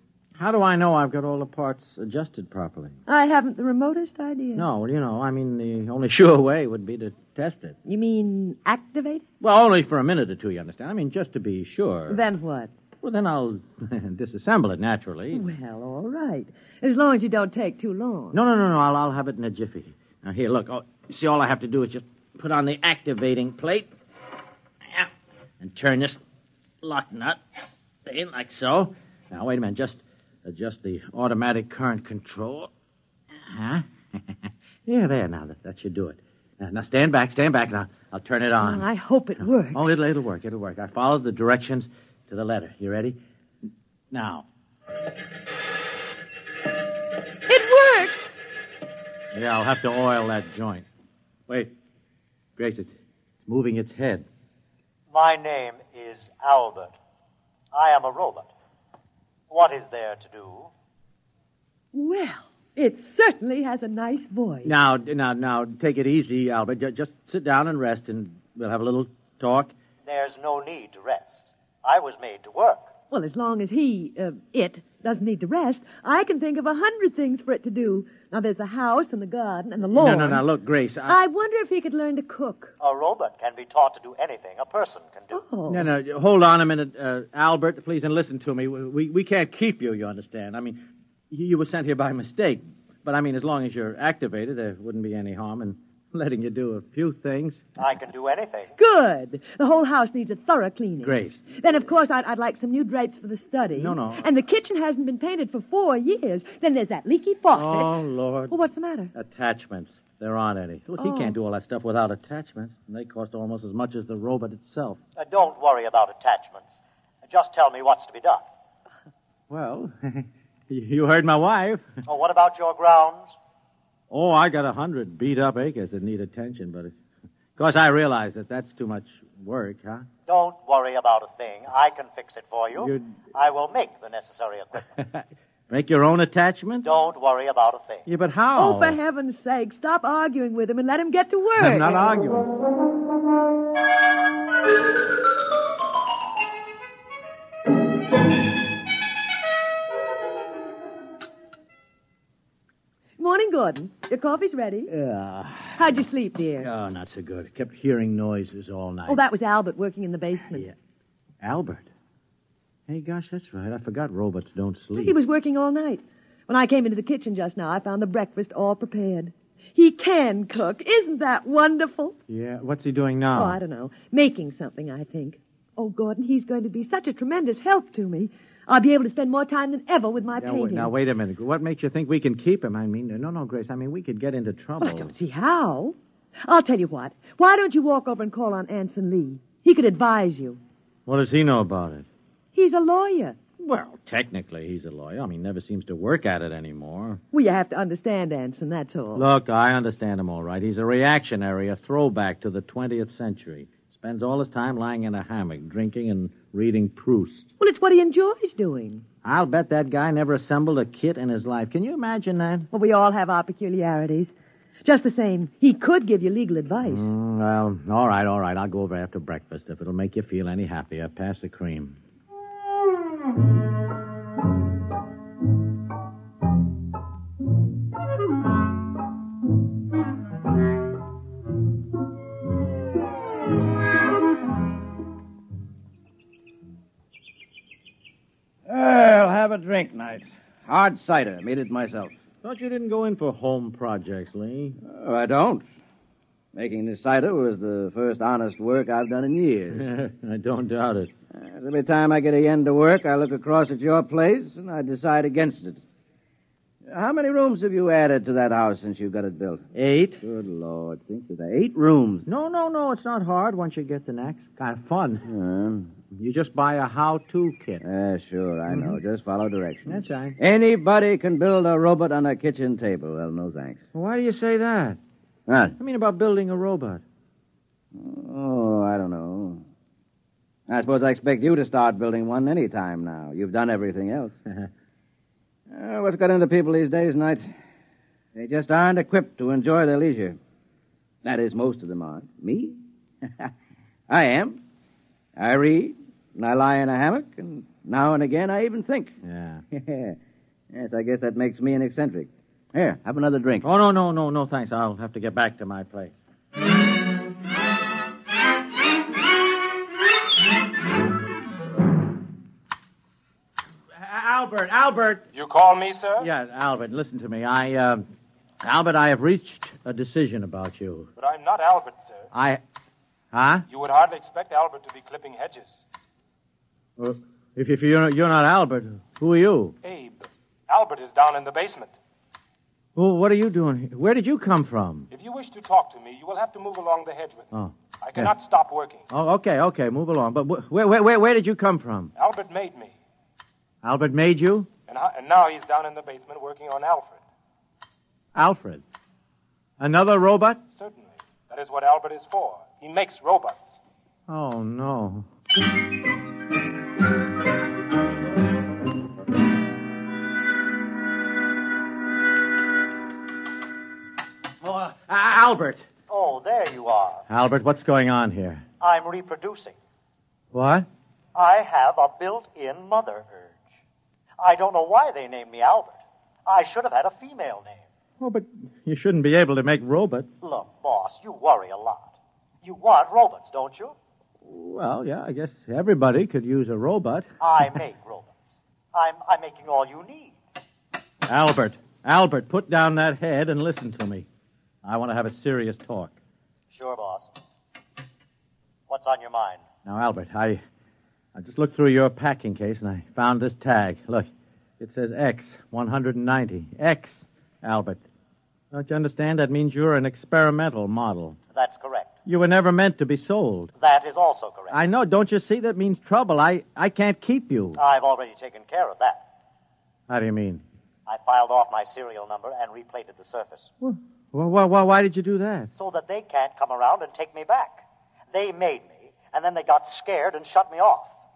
How do I know I've got all the parts adjusted properly? I haven't the remotest idea. No, well, you know, I mean, the only sure way would be to test it. You mean activate? Well, only for a minute or two, you understand? I mean, just to be sure. Then what? Well, then I'll disassemble it naturally. Well, all right. As long as you don't take too long. No, no, no, no. I'll, I'll have it in a jiffy. Now, here, look. Oh, see, all I have to do is just put on the activating plate Yeah. and turn this lock nut in like so. Now, wait a minute. Just adjust the automatic current control. Huh? yeah, there. Now, that, that should do it. Now, now, stand back, stand back. Now, I'll turn it on. I hope it works. Oh, it'll, it'll work. It'll work. I followed the directions to the letter. You ready? Now. It works! Yeah, I'll have to oil that joint. Wait. Grace, it's moving its head. My name is Albert. I am a robot. What is there to do? Well, it certainly has a nice voice. Now, now, now, take it easy, Albert. Ju- Just sit down and rest, and we'll have a little talk. There's no need to rest. I was made to work. Well, as long as he, uh, it, doesn't need to rest, I can think of a hundred things for it to do. Now, there's the house and the garden and the lawn. No, no, no. Look, Grace. I... I wonder if he could learn to cook. A robot can be taught to do anything a person can do. Oh. No, no. Hold on a minute, uh, Albert. Please and listen to me. We, we we can't keep you. You understand? I mean, you, you were sent here by mistake. But I mean, as long as you're activated, there wouldn't be any harm in letting you do a few things. I can do anything. Good. The whole house needs a thorough cleaning. Grace. Then, of course, I'd, I'd like some new drapes for the study. No, no. And the kitchen hasn't been painted for four years. Then there's that leaky faucet. Oh Lord. Well, what's the matter? Attachments. There aren't any. Look, Oh. he can't do all that stuff without attachments, and they cost almost as much as the robot itself. Uh, don't worry about attachments. Just tell me what's to be done. Well, you heard my wife. Oh, what about your grounds? Oh, I got a hundred beat up acres that need attention, but of course I realize that that's too much work, huh? Don't worry about a thing. I can fix it for you. You'd- I will make the necessary equipment. Make your own attachment? don't worry about a thing. Yeah, but how? Oh, for heaven's sake, stop arguing with him and let him get to work. I'm not arguing. Morning, Gordon. Your coffee's ready. Yeah. How'd you sleep, dear? Oh, not so good. Kept hearing noises all night. Oh, that was Albert working in the basement. Yeah. Albert. Hey, gosh, that's right. I forgot robots don't sleep. He was working all night. When I came into the kitchen just now, I found the breakfast all prepared. He can cook. Isn't that wonderful? Yeah, what's he doing now? Oh, I don't know. Making something, I think. Oh, Gordon, he's going to be such a tremendous help to me. I'll be able to spend more time than ever with my Now, wait, painting. now, wait a minute. What makes you think we can keep him? I mean, no, no, Grace. I mean, we could get into trouble. Well, I don't see how. I'll tell you what. Why don't you walk over and call on Anson Lee? He could advise you. What does he know about it? He's a lawyer. Well, technically, he's a lawyer. I mean, never seems to work at it anymore. Well, you have to understand Anson, that's all. Look, I understand him all right. He's a reactionary, a throwback to the 20th century. Spends all his time lying in a hammock, drinking and reading Proust. Well, it's what he enjoys doing. I'll bet that guy never assembled a kit in his life. Can you imagine that? Well, we all have our peculiarities. Just the same, he could give you legal advice. Mm, well, all right, all right. I'll go over after breakfast if it'll make you feel any happier. Pass the cream. Well, have a drink, Knight. Hard cider. Made it myself. Thought you didn't go in for home projects, Lee. Oh, I don't. Making this cider was the first honest work I've done in years. I don't doubt it. Uh, Every time I get a yen to work, I look across at your place and I decide against it. How many rooms have you added to that house since you got it built? Eight? Good Lord, think of that. Eight rooms. No, no, no. It's not hard once you get the knack. It's kind of fun. Uh, You just buy a how-to kit. Mm-hmm. uh, sure, I know. Just follow directions. That's right. Anybody can build a robot on a kitchen table. Well, no thanks. Why do you say that? What? I mean about building a robot. Oh, I don't know. I suppose I expect you to start building one any time now. You've done everything else. Uh, what's got into people these days, Knight? They just aren't equipped to enjoy their leisure. That is, most of them aren't. Me? I am. I read, and I lie in a hammock, and Now and again, I even think. Yeah. yes, I guess that makes me an eccentric. Here, have another drink. Oh, no, no, no, no, thanks. I'll have to get back to my place. Albert, Albert. You call me, sir? Yes, Albert, listen to me. I, uh, Albert, I have reached a decision about you. But I'm not Albert, sir. I, huh? You would hardly expect Albert to be clipping hedges. Well, If, if you're, you're not Albert, who are you? Abe, Albert is down in the basement. Well, what are you doing here? Where did you come from? If you wish to talk to me, you will have to move along the hedge with me. Oh. I cannot stop working. Oh, okay, okay, move along. But wh- where, where, where, where did you come from? Albert made me, Albert made you? and, ho- and now he's down in the basement working on Alfred. Alfred. Another robot? Certainly. That is what Albert is for. He makes robots. Oh, no. Oh, uh, Albert. Oh, there you are. Albert, what's going on here? I'm reproducing. What? I have a built-in mother urge. I don't know why they named me Albert. I should have had a female name. Oh, but you shouldn't be able to make robots. Look, boss, you worry a lot. You want robots, don't you? Well, yeah, I guess everybody could use a robot. I make robots. I'm, I'm making all you need. Albert, Albert, put down that head and listen to me. I want to have a serious talk. Sure, boss. What's on your mind? Now, Albert, I, I just looked through your packing case and I found this tag. Look, it says X 190. X, Albert. Don't you understand? That means you're an experimental model. That's correct. You were never meant to be sold. That is also correct. I know. Don't you see? That means trouble. I, I can't keep you. I've already taken care of that. How do you mean? I filed off my serial number and replated the surface Well, well, well why did you do that? so that they can't come around and take me back. They made me, and then they got scared and shut me off.